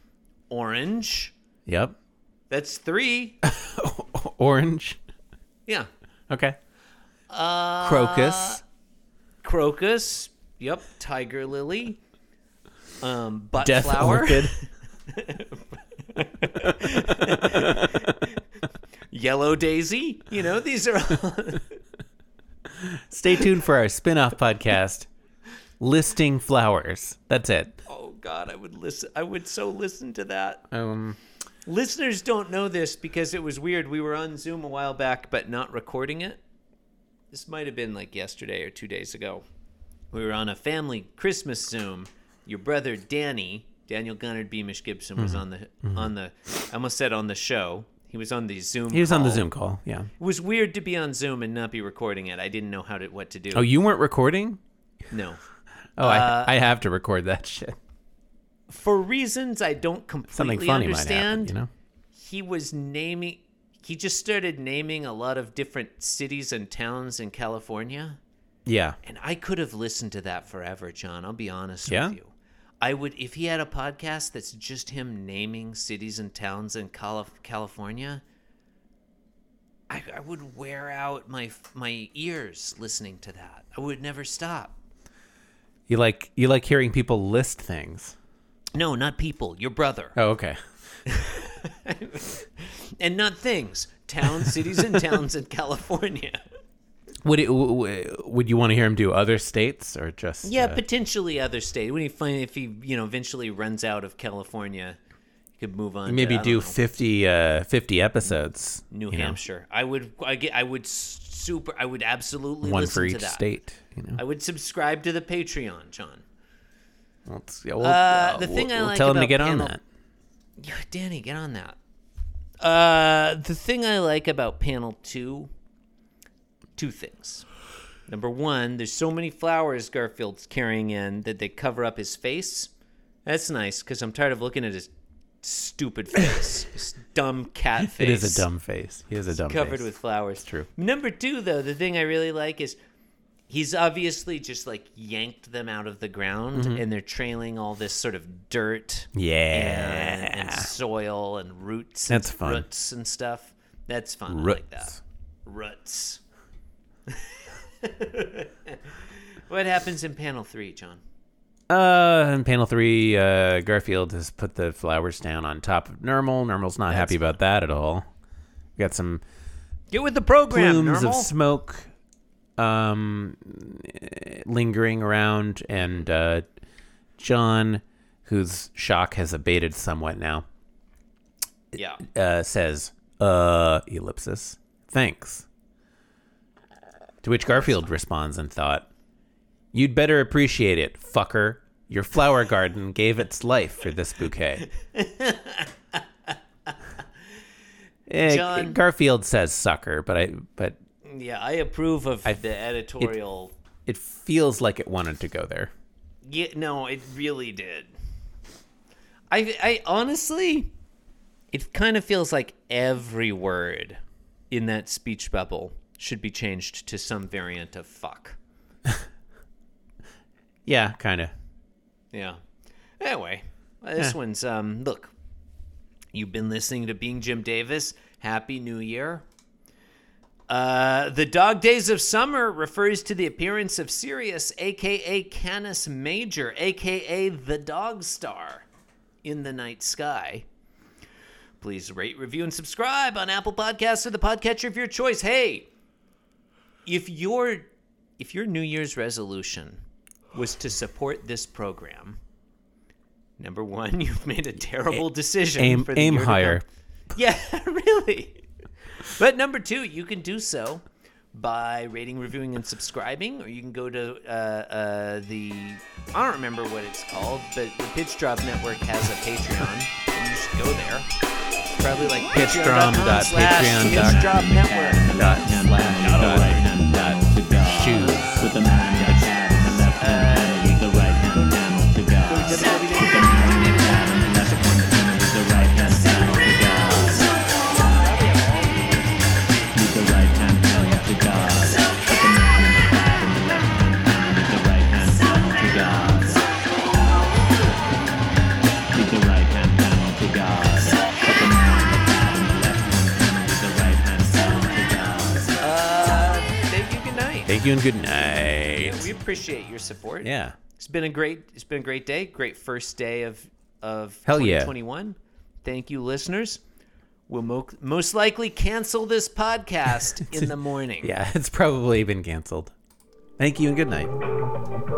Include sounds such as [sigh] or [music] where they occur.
orange, Yep. that's [laughs] three. Orange. yeah. Okay. Uh, Crocus. Crocus. Yep. Tiger lily. Um, butt Death flower. orchid. [laughs] Yellow daisy. You know, these are [laughs] all. Stay tuned for our spin-off podcast, listing flowers. That's it. oh, God. I would listen. I would so listen to that. Um, Listeners don't know this because it was weird. We were on Zoom a while back, but not recording it. This might have been like yesterday or two days ago. We were on a family Christmas Zoom. Your brother Danny, Daniel Gunnard Beamish Gibson, Mm-hmm. was on the on the. I almost said on the show. He was on the Zoom. he was on the call. Zoom call. Yeah. It was weird to be on Zoom and not be recording it. I didn't know how to what to do. Oh, you weren't recording? no. Oh, Uh, I, I have to record that shit. For reasons I don't completely Something funny understand, might happen. You know. he was naming he just started naming a lot of different cities and towns in California Yeah. and I could have listened to that forever John I'll be honest Yeah? with you I would if he had a podcast that's just him naming cities and towns in Cali- California I, I would wear out my my ears listening to that I would never stop You like you like hearing people list things. no not people your brother Oh, okay. [laughs] and not things towns cities and towns in California Would it, w- w- would you want to hear him do other states or just Yeah, uh, potentially other state. When he find if he you know eventually runs out of California, he could move on. to, maybe I don't do know, 50, uh, 50 episodes? New you know, Hampshire. I would I get I would super I would absolutely one listen for to each that. state. You know, I would subscribe to the Patreon, John. Well, it's- yeah, we'll, Uh, the we'll- thing I we'll like tell him to about get panel- on that. Yeah, Danny, get on that. Uh, the thing I like about panel two, two things. Number one, there's so many flowers Garfield's carrying in that they cover up his face. That's nice because I'm tired of looking at his stupid [laughs] face, his dumb cat face. It is a dumb face. He is a dumb covered face. with flowers. true. Number two, though, the thing I really like is he's obviously just like yanked them out of the ground, Mm-hmm. and they're trailing all this sort of dirt yeah. and, and soil and roots. That's and fun. Roots and stuff. That's fun. I like that. Roots. Roots. [laughs] what happens in panel three, John? Uh, in panel three, uh, Garfield has put the flowers down on top of Normal. Normal's not happy about that at all. We got some Get with the program, plumes normal. of smoke um, eh, lingering around, and uh, John, whose shock has abated somewhat now, yeah. uh, says, "Uh, ellipsis, thanks." To which Garfield responds in thought, "You'd better appreciate it, fucker. Your flower garden gave its life for [laughs] this bouquet." Eh, John- Garfield says "sucker," but I but Yeah, I approve of the editorial. it feels like it wanted to go there. Yeah, no, it really did. I, I honestly, it kind of feels like every word in that speech bubble should be changed to some variant of fuck. Yeah, kind of. Yeah. Anyway, this one's um. Look, you've been listening to Being Jim Davis. Happy New Year. Uh, the Dog Days of Summer refers to the appearance of Sirius, aka Canis Major, aka the Dog Star, in the night sky. Please rate, review, and subscribe on Apple Podcasts or the podcatcher of your choice. Hey, if your if your New Year's resolution was to support this program, number one, [laughs] you've made a terrible decision. Aim for the aim year to come. higher. Yeah, [laughs] really. But number two, you can do so by rating, reviewing, and subscribing, or you can go to uh, uh, the I don't remember what it's called, but the Pitch Drop Network has a Patreon. and you should go there. It's probably like Pitchdrum patreon.com dot slash Patreon dot- Pitch Drop Network. Dot slash dot shoes. With the man in the cat and the left hand panel, with the right hand panel to God. With the man in the cat and the left hand panel, with the right hand panel to God. With the right hand panel to God. With the man in the cat and the left hand panel, with the right hand panel to God. With the right hand panel to God. With the man in the cat and the left hand panel, with the right hand panel to God. Uh, thank you. Good night. Thank you and good night. We appreciate your support. Yeah. [laughs] It's been a great it's been a great day. Great first day of of Hell yeah. 2021. Thank you listeners. We'll mo- most likely cancel this [laughs] podcast in the morning. Yeah, it's probably been canceled. Thank you and good night.